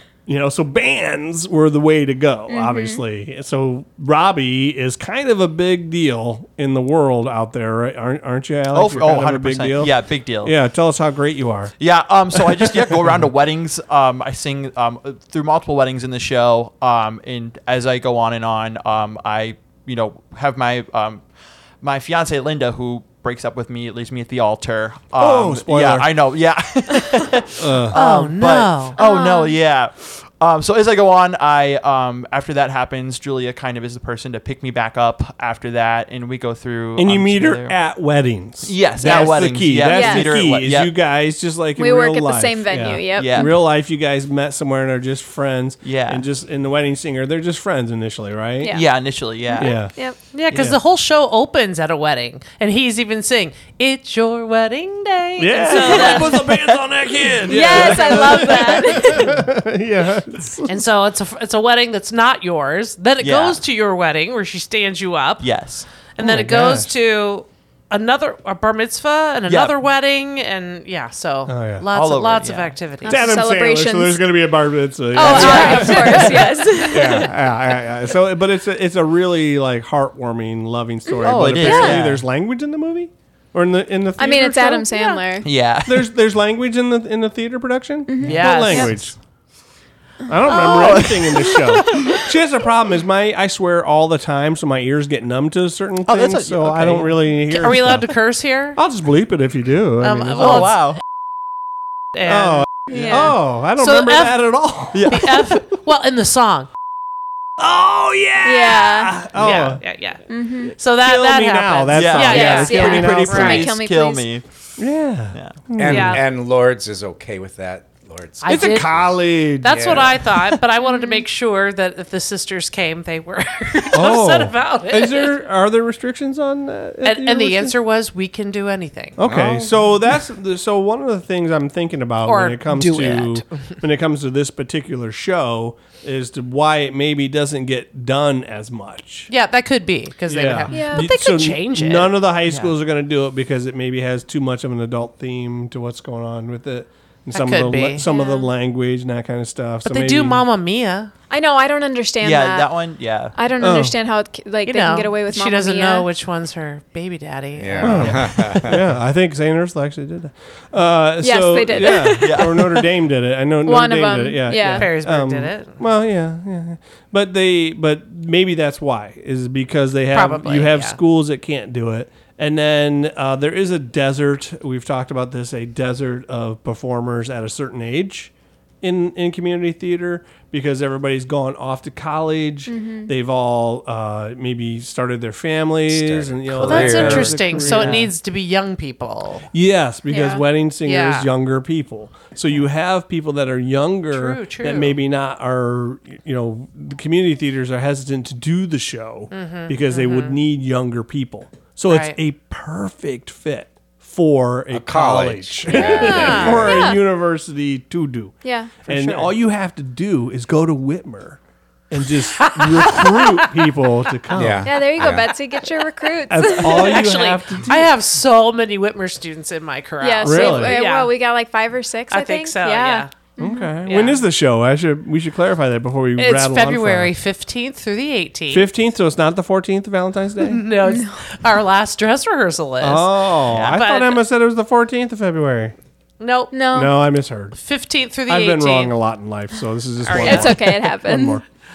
you know so bands were the way to go Mm-hmm. obviously so robbie is kind of a big deal in the world out there right aren't, aren't you Oh, Alex? for, You're oh, kind of a big 100%. deal Yeah, big deal. yeah tell us how great you are Yeah, um, so I just yeah go around to weddings. Um, I sing um, through multiple weddings in the show, um, and as I go on and on, um, I you know have my um, my fiance Linda who breaks up with me, leaves me at the altar. Um, Oh, spoiler. Yeah, I know. Yeah. oh But, no. oh no, yeah. Um, so as I go on, I um, after that happens, Julia kind of is the person to pick me back up after that, and we go through. And you um, meet her together. at weddings. Yes, at that's weddings. the key. Yes. That's Yes. the Meet her at key. wed- Is yep. you guys just like in We work real at the life. same venue, yep. Yeah. In real life, you guys met somewhere and are just friends. Yeah. and just in the wedding singer, they're just friends initially, right? Yeah. yeah, initially, yeah. yeah. Yep. Yeah, because Yeah. the whole show opens at a wedding, and he's even saying, "It's your wedding day." Yeah. And so, then- put the bands on that kid. Yes, I love that. yeah. and so it's a it's a wedding that's not yours. Then it Yeah. goes to your wedding where she stands you up. Yes. and then Oh my it goes gosh. to another a bar mitzvah and another wedding, and yeah, so Oh, yeah. lots All of, over, lots of yeah. activities. It's Adam Sandler, Celebrations. so there's going to be a bar mitzvah. Oh, Yeah. of course, yes. yeah, yeah, yeah, yeah. So, but it's a, it's a really like heartwarming, loving story. Oh, but it is, apparently yeah. there's language in the movie or in the in the. I mean, theater it's Adam show? Sandler. Yeah. There's there's language in the in the theater production. Yes. What language? I don't remember anything in this show. See, that's the problem is my I swear all the time, so my ears get numb to certain Oh, that's things, what- so I okay. don't really hear. Are we allowed stuff. to curse here? I'll just bleep it if you do. Oh, I Um, mean, it's- well, oh wow. And- oh, Yeah. oh, I don't So remember F- that at all. Yeah. F- well, in the song. Oh yeah. Yeah. Mm-hmm. Oh. Yeah, yeah, yeah. So that Kill that me happens. now. That's Yeah. yeah. Yeah, Yeah. yes, yeah. Kill me now. Pretty song. please, Kill me, kill please. me. Yeah. Yeah. And Mm. Yeah. and Lords is okay with that. Lords. I it's a did- college. That's what Yeah. I thought, but I wanted to make sure that if the sisters came, they were upset about it. Oh. Is there are there restrictions on? Uh, at and, and the university? answer was, we can do anything. Okay, so that's the, so one of the things I'm thinking about Or when it comes do to when it comes to this particular show is to why it maybe doesn't get done as much. Yeah, that could be because they would have. Yeah. But they could change it. None of the high schools are going to do it because it maybe has too much of an adult theme to what's going on with it. And That some could of the la- be. some of the language and that kind of stuff. but so they maybe, do Mamma Mia. I know. I don't understand Yeah, that. that one. Yeah. I Oh. don't understand how it, c- like You they know, can get away with. she Mamma doesn't Mia. know which one's her baby daddy. yeah. yeah, I think St. Ursula actually did that. Uh, Yes, so, they did. Yeah. Or Notre Dame did it. I know Notre One of Dame them, did it. Yeah, yeah. yeah. Perrysburg Um, did it. Well, yeah, yeah, yeah. But they, but maybe that's why is because they have Probably, you have yeah. schools that can't do it, and then uh, there is a desert. We've talked about this, a desert of performers at a certain age. In, in community theater because everybody's gone off to college they've all uh, maybe started their families Started and you know Well, that's their- Career. interesting. So it Yeah. needs to be young people. Yes, because Yeah. wedding singers Yeah. younger people. So you have people that are younger True, true. that maybe not are you know the community theaters are hesitant to do the show because they would need younger people. So Mm-hmm, Right. it's a perfect fit for a, college, College. Yeah. or a university to do. Yeah. and all you have to do is go to Whitmer and just recruit people to come. Yeah. Yeah, there you go, Betsy. Get your recruits. That's all you Actually, have to do. I have so many Whitmer students in my corral. yeah. So Really? Yeah. uh, Well, we got like five or six. I, I think so. Mm-hmm. Yeah. Okay. When is the show? I should we should clarify that before we It's rattle on from February 15th through the 18th. Fifteenth, so it's not the fourteenth, Valentine's Day. no, it's our last dress rehearsal is. Oh, I but- thought Emma said it was the fourteenth of February. nope. No. No, I misheard. 15th through the I've 18th. been wrong a lot in life, so this is just one. right. more. It's okay. It One happened. more.